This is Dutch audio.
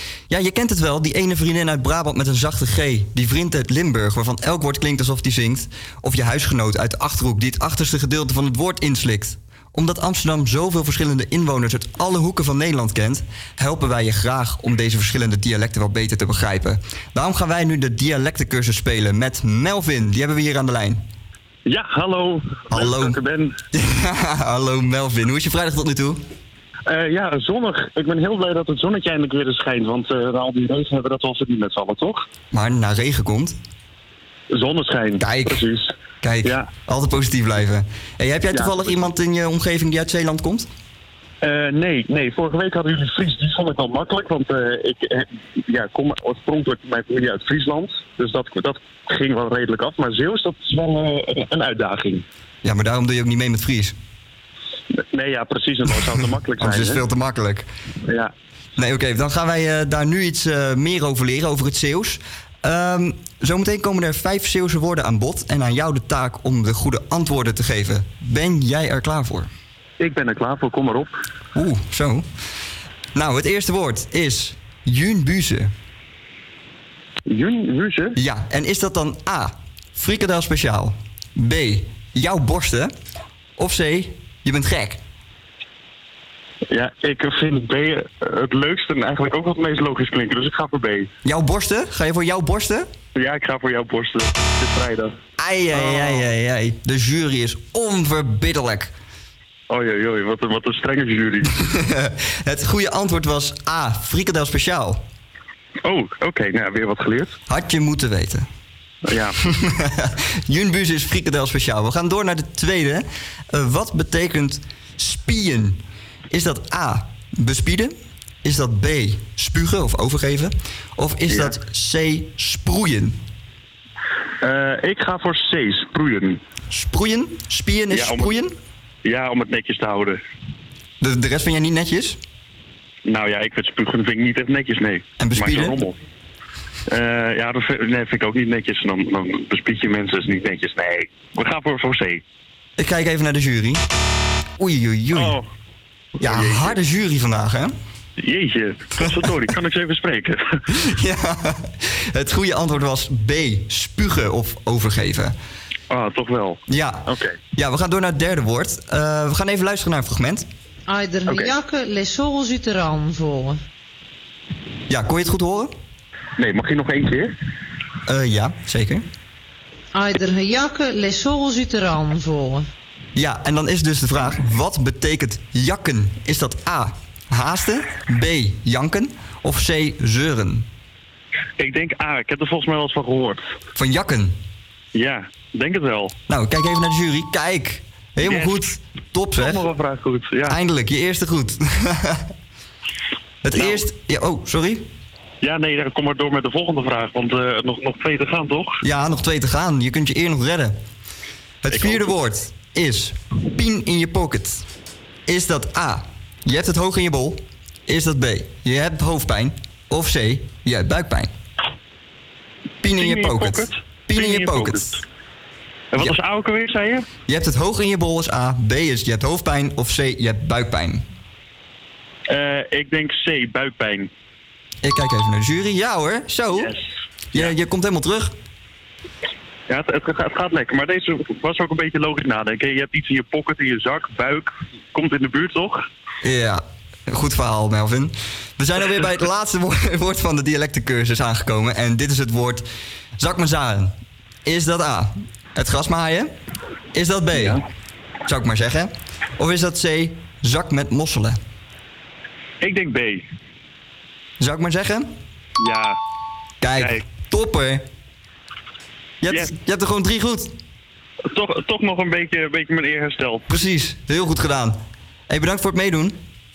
Ja, je kent het wel, die ene vriendin uit Brabant met een zachte G. Die vriend uit Limburg, waarvan elk woord klinkt alsof die zingt. Of je huisgenoot uit de Achterhoek die het achterste gedeelte van het woord inslikt. Omdat Amsterdam zoveel verschillende inwoners uit alle hoeken van Nederland kent... helpen wij je graag om deze verschillende dialecten wat beter te begrijpen. Daarom gaan wij nu de dialectencursus spelen met Melvin. Die hebben we hier aan de lijn. Ja, hallo. Hallo. Ik ben. Hallo Melvin, hoe is je vrijdag tot nu toe? Eh, ja, zonnig. Ik ben heel blij dat het zonnetje eindelijk weer eens schijnt. Want na al die regen hebben we dat wel verdiend met z'n allen, toch? Maar na regen komt... Zonneschijn. Kijk. Precies. Kijk, Ja. altijd positief blijven. Hey, heb jij Ja. toevallig iemand in je omgeving die uit Zeeland komt? Eh, nee, nee. Vorige week hadden jullie Fries. Die vond ik wel makkelijk. Want eh, ik eh, ja, kom oorspronkelijk mijn familie uit Friesland. Dus dat, dat ging wel redelijk af. Maar Zeeuws, dat is wel een uitdaging. Ja, maar daarom doe je ook niet mee met Fries. Nee, ja, precies. Dat zou te makkelijk zijn. Is het hè? veel te makkelijk. Ja. Nee, oké, dan gaan wij daar nu iets meer over leren, over het Zeeuws. Ehm, zometeen komen er vijf Zeeuwse woorden aan bod. En aan jou de taak om de goede antwoorden te geven. Ben jij er klaar voor? Ik ben er klaar voor, kom maar op. Oeh, zo. Nou, het eerste woord is Junbuze. Junbuze? Ja, en is dat dan A, frikandel speciaal? B, jouw borsten? Of C, je bent gek? Ja, ik vind B het leukste en eigenlijk ook wat het meest logisch klinken. Dus ik ga voor B. Jouw borsten? Ga je voor jouw borsten? Ja, ik ga voor jouw borsten. Het is vrijdag. Ai, ai, ai, ai, ai. De jury is onverbiddelijk. Oei, oei, oei, wat een, wat een strenge jury. Het goede antwoord was A, frikandel speciaal. Oh, oké, nou weer wat geleerd. Had je moeten weten. Ja. Junbus is frikandel speciaal. We gaan door naar de tweede. Eh, wat betekent spien? Is dat A, bespieden? Is dat B, spugen of overgeven? Of is Ja. dat C, sproeien? Eh, ik ga voor C, sproeien. Sproeien? Spien is Ja, om- sproeien? Ja, om het netjes te houden. De, de rest vind jij niet netjes? Nou ja, ik vind spugen vind ik niet echt netjes, nee. En bespieden? Rommel. Eh, ja, dat vind, nee, vind ik ook niet netjes. Dan, dan bespied je mensen, is niet netjes. Nee, we gaan voor, voor C. Ik kijk even naar de jury. Oei, oei, oei. Oh. Ja, harde jury vandaag, hè? Jeetje, sorry, kan ik ze even spreken? ja, het goede antwoord was B, spugen of overgeven. Ah, toch wel. Ja. Oké. Ja, we gaan door naar het derde woord. Eh, we gaan even luisteren naar een fragment. Aider Oké. jakke les sols uit de voor. Ja, kon je het goed horen? Nee, mag je nog één keer? Eh, ja, zeker. Aider jakke les sols uit de voor. Ja, en dan is dus de vraag, wat betekent jakken? Is dat A, haasten, B, janken of C, zeuren? Ik denk A, ik heb er volgens mij wel eens van gehoord. Van jakken? Ja, denk het wel. Nou, kijk even naar de jury. Kijk, helemaal Yes. goed. Top zeg. Allemaal wel vrij goed, ja. Eindelijk, je eerste goed. het eerste... Ja, oh, sorry. Ja, nee, dan kom maar door met de volgende vraag. Want eh, nog, nog twee te gaan, toch? Ja, nog twee te gaan. Je kunt je eer nog redden. Het vierde woord is pien in je pocket. Is dat A, je hebt het hoog in je bol? Is dat B, je hebt hoofdpijn? Of C, je hebt buikpijn. Pien in je pocket. Pien in je pocket. En wat was A ook alweer, zei je? Je hebt het hoog in je bol is A. B is je hebt hoofdpijn. Of C, je hebt buikpijn. Eh, ik denk C, buikpijn. Ik kijk even naar de jury. Ja hoor, zo. Je, je komt helemaal terug. Ja, het, het gaat lekker. Maar deze was ook een beetje logisch nadenken. Je hebt iets in je pocket, in je zak, buik. Komt in de buurt, toch? Ja, goed verhaal Melvin. We zijn alweer bij het laatste woord, van de dialectencursus aangekomen. En dit is het woord zakmazaren. Is dat A, het grasmaaien? Is dat B, zou ik maar zeggen? Of is dat C, zak met mosselen? Ik denk B. Zou ik maar zeggen? Ja. Kijk, topper. Je hebt, je hebt er gewoon drie goed. Toch, toch nog een beetje, een beetje mijn eer hersteld. Precies, heel goed gedaan. Hey, bedankt voor het meedoen.